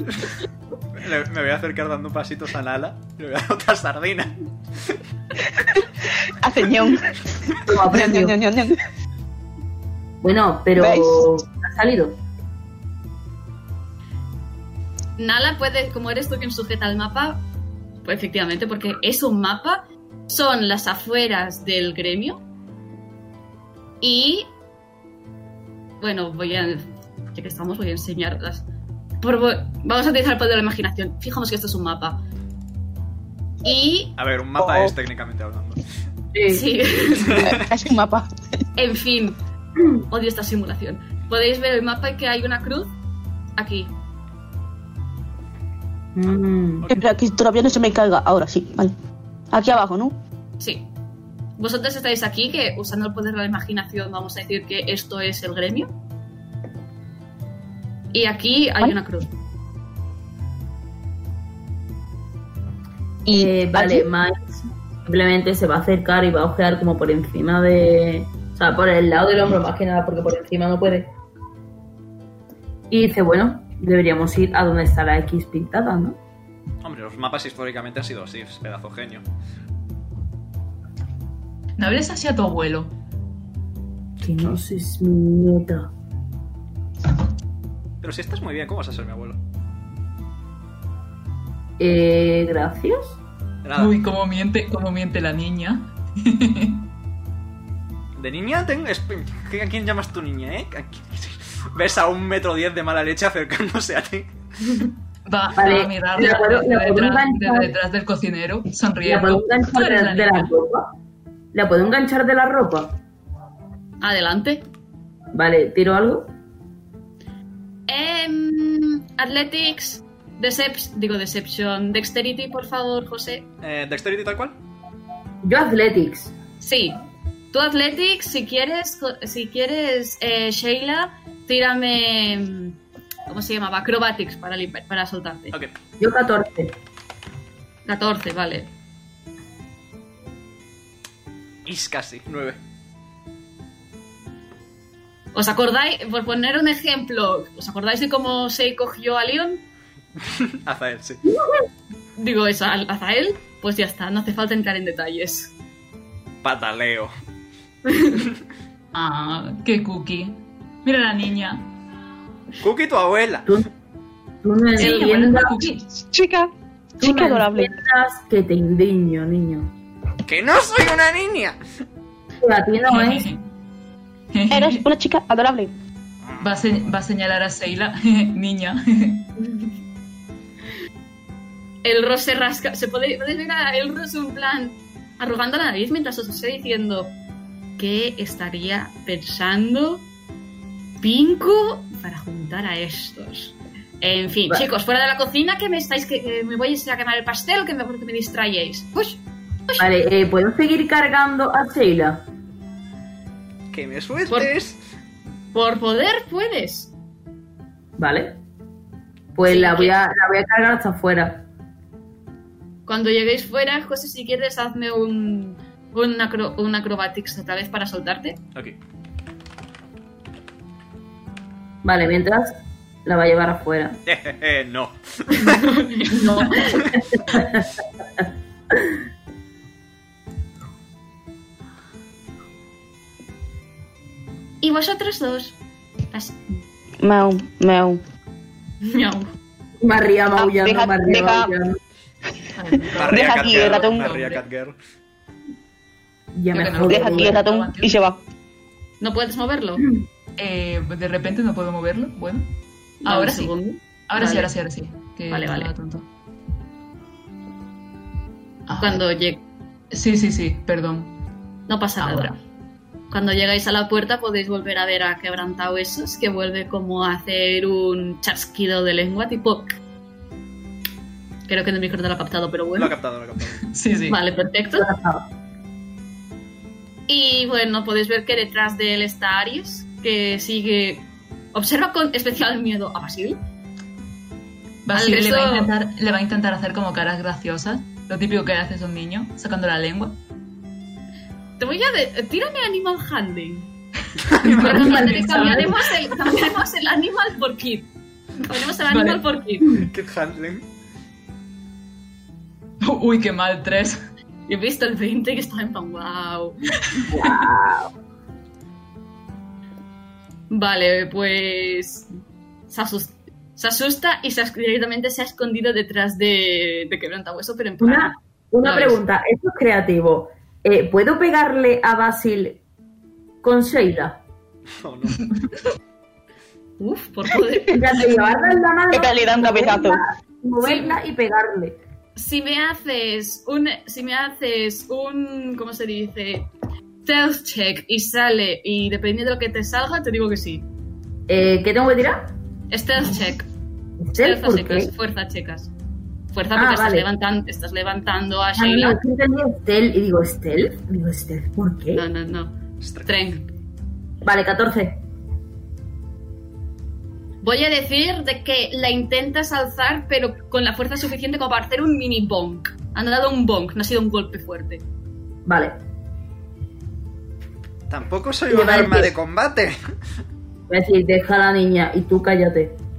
Le- me voy a acercar dando pasitos a Nala y le voy a dar otra sardina. Hace ñon. Lo aprendió. Ñon, ñon, ñon, ñon. Bueno, pero ¿Veis? ha salido. Nala puede, como eres tú quien sujeta el mapa, pues efectivamente, porque es un mapa, son las afueras del gremio y, bueno, voy a, ya que estamos, voy a enseñar las... por- vamos a utilizar el poder de la imaginación. Fijamos que esto es un mapa. Y, A ver, un mapa Oh. es técnicamente hablando. sí, Es un mapa. en fin, odio esta simulación. Podéis ver el mapa que hay una cruz aquí. Mm. Espera, que todavía no se me carga. Ahora sí, vale. Aquí abajo, ¿no? Sí. Vosotros estáis aquí que usando el poder de la imaginación vamos a decir que esto es el gremio. Y aquí hay Vale. una cruz. Y Eh, vale, aquí- Miles simplemente se va a acercar y va a ojear como por encima de. O sea, por el lado del hombro más que nada, porque por encima no puede. Y dice, bueno, deberíamos ir a donde está la X pintada, ¿no? Hombre, los mapas históricamente han sido así, es pedazo genio. No hables así a tu abuelo. Que no sé, es mi nieta. Pero si estás muy bien, ¿cómo vas a ser mi abuelo? Eh, gracias. De nada. Uy, cómo miente, cómo miente la niña. De niña tengo... es- ¿A quién llamas tu niña, eh? ¿A quién- Ves a un metro diez de mala leche acercándose a ti. Va, Vale, va a mirar la puedo- la puedo detrás, enganchar. desde detrás del cocinero, ¿La puedo sonriendo. Tú enganchar eres de, la de la niña. ropa? ¿La puedo enganchar de la ropa? Adelante. Vale, ¿tiro algo? Em, athletics, Deceps, digo Deception, Dexterity, por favor, José. Eh, ¿Dexterity tal cual? Yo Athletics. Sí. Tú Athletics, si quieres, jo- si quieres, eh, Sheila, tírame, em, ¿cómo se llamaba? Acrobatics para, limpiar- para soltarte. Ok. Yo 14. 14, vale. Is casi. Nueve. ¿Os acordáis, por poner un ejemplo, ¿os acordáis de cómo se cogió a Leon? Azael, sí. Digo, es a Azael. Pues ya está, no hace falta entrar en detalles. Pataleo. Ah, qué cookie. Mira la niña. Cookie, tu abuela. Tú, tú no Sí, entiendas, abuela, está cookie. Chica, tú chica no adorable. entiendas que te indigno, niño. ¡Que no soy una niña! Que a ti no es. Eres una chica adorable. Va a, se- va a señalar a Seila, niña. El Ross se rasca. Se puede, podéis ver a el Ross en plan arrugando la nariz mientras os estoy diciendo qué estaría pensando Pinco para juntar a estos. En fin, Vale. chicos, fuera de la cocina que me estáis que, que me voy a quemar el pastel, que mejor que me distrayéis. Pues Vale, eh, ¿puedo seguir cargando a Sheila? ¡Que me sueltes! por poder puedes. Vale. Pues Sí, la, voy que- a, la voy a cargar hasta afuera. Cuando lleguéis fuera, José, si quieres, hazme un, un, acro- un acrobatics otra vez para soltarte. Ok. Eh, Vale, mientras la va a llevar afuera. Jejeje, eh, no. No. Y vosotros dos. Las- Mau, mau. Miau. María maullando, deja- María deja- maullando. Barrea aquí el Catgirl, ratón. barrea Catgirl. Ya Creo me que no. jodo, Deja aquí el güey. ratón y se va. ¿No puedes moverlo? Eh, de repente no puedo moverlo. Bueno, Dame ahora un sí. segundo. Ahora sí, Vale. ahora sí, ahora sí. Que Vale, vale. estaba tonto. Ah, Cuando llegue. Sí, sí, sí, perdón. No pasa nada. Ahora. Cuando llegáis a la puerta podéis volver a ver a Quebrantahuesos, que vuelve como a hacer un chasquido de lengua tipo... Creo que en el micro te lo ha captado, pero Lo bueno. ha captado, lo ha captado. Sí, sí. Vale, perfecto. Y bueno, podéis ver que detrás de él está Aries, que sigue. Observa con especial miedo a Basil. Basil Al le, va a resto- intentar, le va a intentar hacer como caras graciosas. Lo típico que haces un niño, sacando la lengua. Te voy a. De... Tírame Animal Handling. Pero Vale, cambiaremos- vale. cambiaremos, el, cambiaremos el Animal por Kid. Cambiaremos el Vale. Animal por Kid. Kid Handling. Uy, qué mal, tres. Yo he visto el 20 que estaba en pan. ¡Wow! Vale, pues. Se asusta, se asusta y se as- directamente se ha escondido detrás de, de quebrantahueso, pero en plan. Una, una No, pregunta, esto es creativo. Eh, ¿Puedo pegarle a Basil con Sheila? Oh, no. Uf, por poder. En plan de llevarla en la mano, Pegarle dando pedazo. moverla y pegarle. si me haces un si me haces un cómo se dice stealth check y sale y dependiendo de lo que te salga te digo que sí Eh, ¿Qué tengo que tirar? stealth check Ah, ¿Stealth? fuerza ¿Por qué? checas fuerza checas fuerza Ah, porque estás, vale. levantan- estás levantando a Ah, no, Sheila yo entendí Stealth y digo, ¿Stealth? Digo, ¿Stealth? ¿Por qué? no no no strength Vale, 14. voy a decir de que la intentas alzar pero con la fuerza suficiente como para hacer un mini bonk han dado un bonk no ha sido un golpe fuerte Vale. Tampoco soy Y le un va a arma decir- de combate. Voy a decir, deja a la niña y tú cállate.